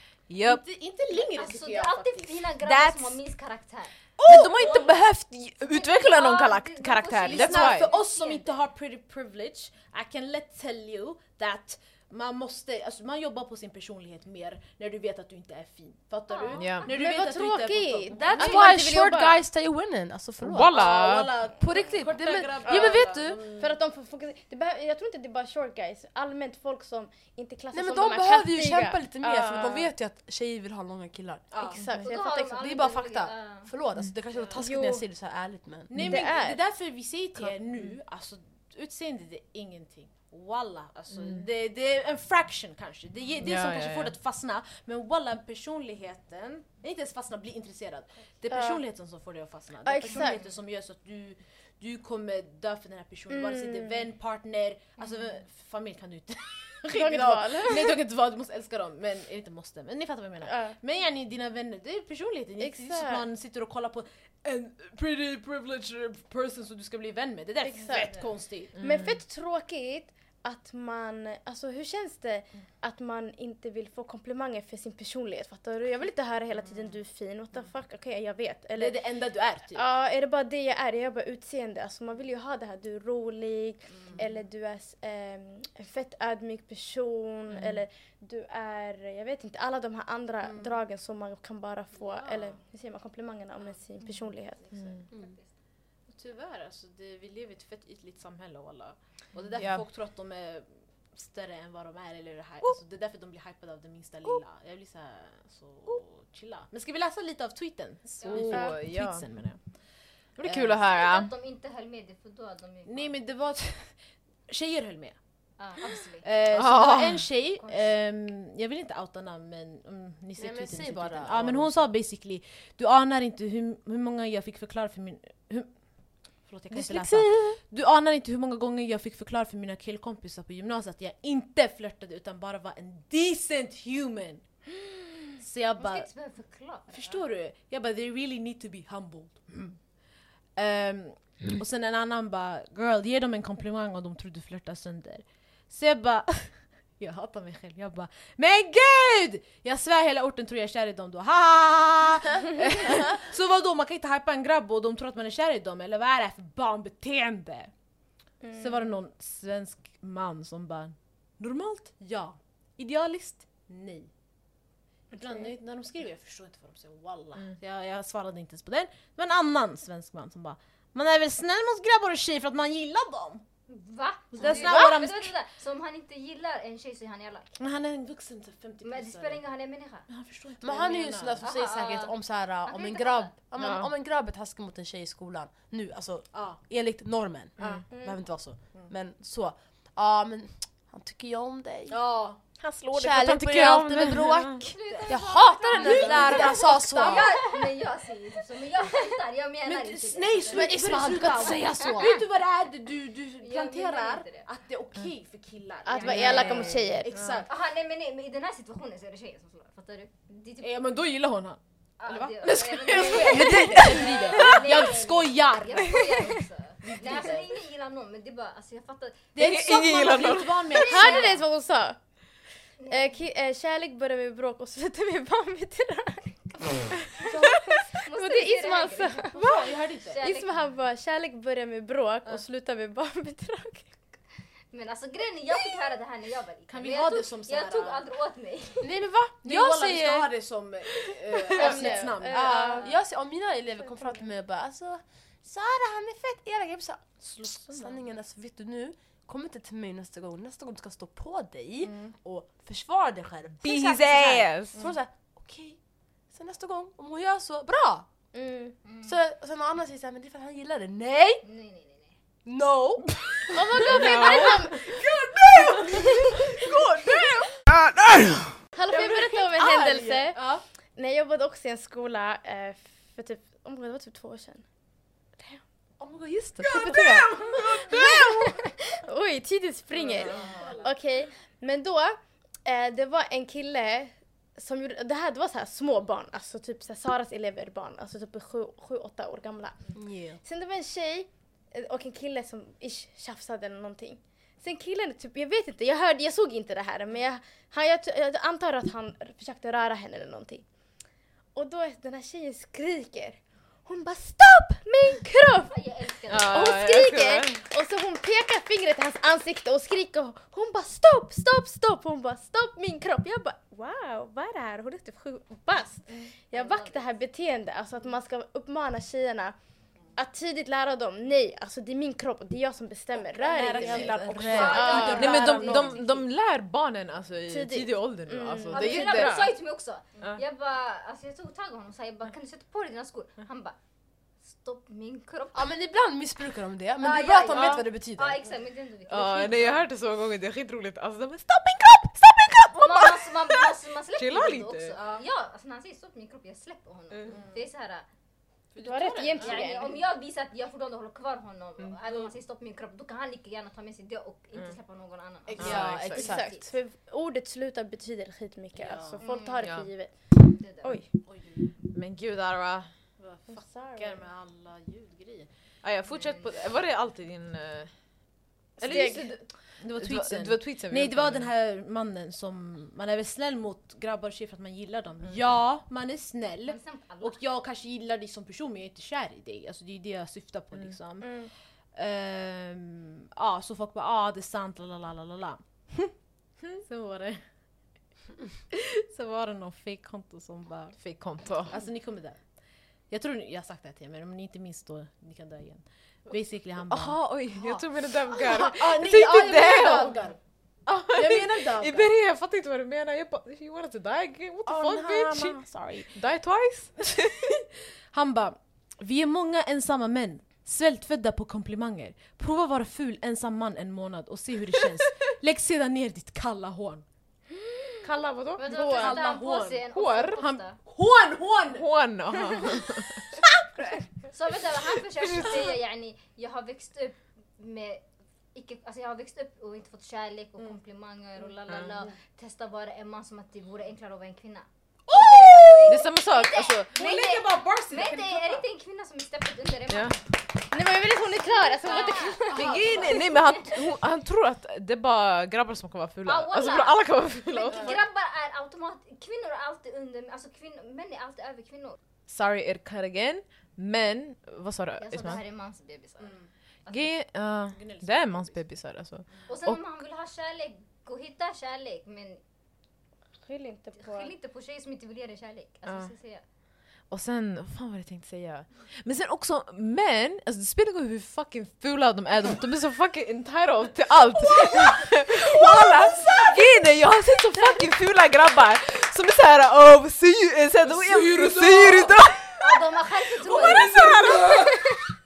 Japp. Inte, inte längre Alltså tycker det är jag alltid faktiskt. fina grabbar That's- som har minst karaktär. Men de har inte behövt j- utveckla någon Ja, kalak- det- det karaktär, måste that's lyssna why. För oss som inte har pretty privilege, I can let tell you that man måste, alltså man jobbar på sin personlighet mer när du vet att du inte är fin. Fattar du? Ja. När du Men vet vad att du inte är på tråkigt. topp. That's That's why man why inte vill short jobba. guys stay winning, alltså förlåt. Ja, Walla! walla. På riktigt. Korta Det, men, grabbar. ja, men vet du? För att de får fokusera. Det behöver, jag tror inte det är bara short guys. Allmänt folk som inte klassas Nej men som de här behöver ju kattiga. kämpa lite mer för Ja. de vet Mm. ju att tjejer vill ha långa killar. Ja. Exakt, Och jag då har fattar de exakt. Det är aldrig bara blivit- ah. fakta. ja. Förlåt, alltså, det kanske var taskigt Jo. när jag säger det så här ärligt men. Nej, Det men är. det är därför vi säger till er nu, alltså utseende det är ingenting. Walla, alltså, Mm. det, det är en fraction kanske. Det är det Ja, som ja, kanske ja. får det att fastna. Men walla, personligheten, inte ens fastna, bli intresserad. Det är Ja. personligheten som får dig att fastna. Det Ja, är exakt. personligheten som gör så att du, du kommer dö för den här personen. Vare sig det är vän, partner, alltså familj kan du inte. Mm. Du har inget val. Nej du har inget val, du måste älska dem. Men, eller inte måste, men ni fattar vad jag menar. Ja. Mm. Men yani dina vänner, det är personligheten. Det är inte så att Exakt. man sitter och kollar på en pretty privileged person som du ska bli vän med. Det där är Exakt. fett konstigt. Mm. Men fett tråkigt att man, alltså hur känns det att man inte vill få komplimanger för sin personlighet? Fattar du? Jag vill inte höra hela tiden du är fin, what the fuck, okej jag vet. Det är Eller det enda du är typ. Ja, är det bara det jag är? Är jag bara utseende? Alltså man vill ju ha det här, du är rolig, eller du är ehm, en fett ödmjuk person, eller du är, jag vet inte, alla de här andra dragen som man kan bara få, eller hur säger man, komplimangerna om sin personlighet. Tyvärr alltså, det, vi lever i ett fett ytligt samhälle och alla. Och det är därför Ja. folk tror att de är större än vad de är. Eller det, här. Alltså, det är därför de blir hypade av det minsta lilla. Jag blir såhär, så chilla. Men ska vi läsa lite av tweeten? Så vi fick- Ja. Ja. tweetsen menar jag. Det blir kul att höra. Att de inte höll med dig för då hade de ju... ah, Nej men det var... Tjejer höll med. Ja, absolut. Eh, så Ah. det var en tjej, ehm, jag vill inte outa namn men mm, ni ser Nej, men tweeten. säg ni ser bara tweeten. Ja vad men de hon sa basically, du anar inte hur, hur många jag fick förklara för min... Hur, förlåt jag kan inte läsa. Du anar inte hur många gånger jag fick förklara för mina killkompisar på gymnasiet att jag inte flörtade utan bara var en decent human. Så jag Man ska bara... inte behöva förklara. Förstår du? Jag bara they really need to be humbled. Ehm, och sen en annan bara girl ge dem en komplimang och de tror du flörtar sönder. Så jag bara jag hatar mig själv. Jag bara men gud! Jag svär hela orten tror jag är kär i dem då. Ha! så vadå man kan inte hypa en grabb och de tror att man är kär i dem eller vad är det här för barnbeteende? Sen var det någon svensk man som bara normalt ja, idealiskt nej. Ibland när- när de skriver jag förstår inte vad de säger, walla. Jag, jag svarade inte ens på den. Det var en annan svensk man som bara Man är väl snäll mot grabbar och tjejer för att man gillar dem? Va? That's Så- not Va? what I'm- Vänta, vänta, vänta. Så om han inte gillar en tjej så är han elak. Men han är en vuxen typ 50 Men det plus, spelar eller? ingen roll, han är människa. Men han förstår inte Men vad jag han är ju en menar. sån där som säger Aha. säkert om så här, om kan en inte grabb, fatta. om, en- om en grabb är taskig mot en tjej i skolan, nu alltså Ja. enligt normen, Mm. Mm. det behöver inte vara så, men så, ja men han tycker ju om dig. Ja, Han slår dig för att han Kärlek tycker börjar om alltid med dig. bråk. Jag hatar när lärarna sa så. Jag, men jag säger inte så, men jag skämtar. Jag menar Men, inte det. nej sluta! Men Ismail, du kan inte säga så. Vet du vad det är du, du menar planterar? inte det. Att det är okej för killar. Att vara elak mot tjejer. Exakt. Aha, nej, men, nej, men i den här situationen så är det tjejen som slår. Fattar du? Det är typ... Eh, Ja men då gillar hon han. ah, eller va? det- Jag skojar. Nej, men- Nej, Jag skojar! Jag skojar också. Nej alltså ingen gillar någon men det är bara, alltså jag fattar. Det är en sak man blir van med. Hörde du ens vad hon sa? Eh, ki- eh, kärlek börjar med bråk och slutar med barnbidrag. Måste Och vi det är se Ismail här? sa. Jag hörde inte. Kärlek- Ismail han bara kärlek börjar med bråk och slutar med barnbidrag. Men alltså grejen är, jag fick höra det här när jag var liten. Kan Men vi jag ha tog- det som så här, Jag tog äh, aldrig åt mig. Nej men va? Nej, Jag wallah, vi ska ha säger, det som eh, avsnittsnamn. Ämne. Ja, jag säger, om mina elever kommer fram till mig och bara alltså Sara han är fett elak. Jag blir såhär, sanningen alltså vet du nu, kom inte till mig nästa gång. Nästa gång du ska stå på dig Mm. och försvara dig själv. Be Exakt his så här. ass! Så hon såhär, okej. Sen nästa gång, om hon gör så, bra! Mm. Så, och sen någon annan säger såhär, men det är för att han gillar det. Nej! Nej nej nej. nej. No! Hallå får jag berätta om en händelse? Ja. När jag jobbade också i en skola eh, för typ, oh my God, det var typ två år sedan. Oh my god just det, Oj, tiden springer. Okej, men då, eh, det var en kille som gjorde, det här det var så här små barn, alltså typ så här, Saras elever barn, alltså typ sju, sju, åtta år gamla. Yeah. Sen det var en tjej eh, och en kille som ish tjafsade eller någonting. Sen killen, typ, jag vet inte, jag hörde, jag såg inte det här men jag, han, jag, jag antar att han försökte röra henne eller någonting. Och då den här tjejen skriker. Hon bara stopp min kropp! Jag älskar det. Ja, Och hon jag skriker skojar. och så hon pekar fingret i hans ansikte och skriker och hon bara stopp, stopp, stopp! Hon bara stopp min kropp! Jag bara wow, vad är det här? Hon är typ sju bast. Jag vakt det här beteendet, alltså att man ska uppmana tjejerna att tidigt lära dem nej, alltså det är min kropp och det är jag som bestämmer. Rör Nära inte killar också. Ja. Inte Nej men röra de, någon. de, de lär barnen alltså, i Tidigt. tidig ålder nu. Mm. Alltså, Ja, det men är killarna sa inte... ju till mig också. Jag bara, alltså jag tog tag i honom och sa jag bara kan du sätta på dig dina skor? Han bara stopp min kropp. Ja men ibland missbrukar de det, men Ja, det är bra ja, att de ja. vet vad det betyder. Ja exakt men det är inte viktigt. Ja, Det nej, är jag har hört skit. det så många gånger, det är skitroligt. Alltså de är stopp min kropp! Stopp min kropp! Man, man, man, man, man släpper Chilla ju lite. då också. Ja, Ja, alltså när han säger stopp min kropp, jag släpper honom. Mm. Det är så här, Du har rätt ja, om egentligen. jag visar att jag fortfarande håller kvar honom, även om han säger stopp min kropp, då kan han lika gärna ta med sig det och inte släppa någon annan. Alltså, Ja, Ja, exakt. exakt. Exakt, för ordet sluta betyder skitmycket. Alltså folk tar det för Mm, Ja. givet. Det är det. Oj. Men gud Arwa. I'm sorry. med alla ljudgrejer. Ah, ja, fortsätt på... Var det alltid din... eh, Eller Steg. just det, det, Det var Mm. var, tweetsen. det var tweetsen vi Nej det var jobbade den med. här mannen som, man är väl snäll mot grabbar och tjejer för att man gillar dem. Ja, man är snäll. Men sen mot alla. Och jag kanske gillar dig som person men jag är inte kär i dig. Alltså det är det jag syftar på liksom. Ehm, ja, så folk bara ah det är sant, la la la la la la. Sen var det... Sen var det någon fake-konto som bara Fick konto. Alltså ni kommer dö. Jag tror ni, jag har sagt det här till er men om ni inte minns då, ni kan dö igen. Basically han bara... Jaha oj, jag tog mina damgar. ah, Jag tänkte det! dövgar! Jag menar I dövgar! början jag fattade inte vad du menade, jag bara you wanted to die again? What the Ah, fuck nah, bitch? nah, sorry. Die twice? Han bara, vi är många ensamma män. Svältfödda på komplimanger. Prova vara ful ensam man en månad och se hur det känns. Lägg sedan ner ditt kalla hån. Kalla vadå? Men då Hår. kastar han på Hår. sig en Hår. ofta. Han, hån, hån! Hån! aha. Så vänta, han försöker säga yani, jag har växt upp med Icke, alltså jag har växt upp och inte fått kärlek och komplimanger och la la la. Testa vara en man som att det vore enklare att vara en kvinna. Det är samma sak, alltså Hon lägger bara barsen! Men det är det inte en kvinna som är steppet under en man? Ja. Nej men jag vill att hon är klar, alltså hon var inte klar. Det är- nej, nej men han, hon, han tror att det är bara grabbar som kan vara fula. Ah, wallah. alltså bro, alla kan vara fula. Men grabbar är automat... Kvinnor är alltid under... Alltså kvinnor, män är alltid över kvinnor. Sorry er cut again. Men, vad sa du Jag sa det här Ismail? är mansbebisar. Ge- ah, det är mans bebisar alltså. Och sen om han vill ha kärlek, gå och hitta kärlek men Skyll inte på... skyll inte på tjejer som inte vill ge dig kärlek. Alltså, Ja. vad ska jag säga. Och sen, vad fan var det jag tänkte säga? Men sen också män, alltså det spelar ingen roll hur fucking fula de är, de, de är så fucking entitled till allt! Walla! Grejen är, jag har sett så fucking fula grabbar som är såhär åh vad säger så här, de är- vad säger du då? Ja, de har Man är självförtroende. såhär...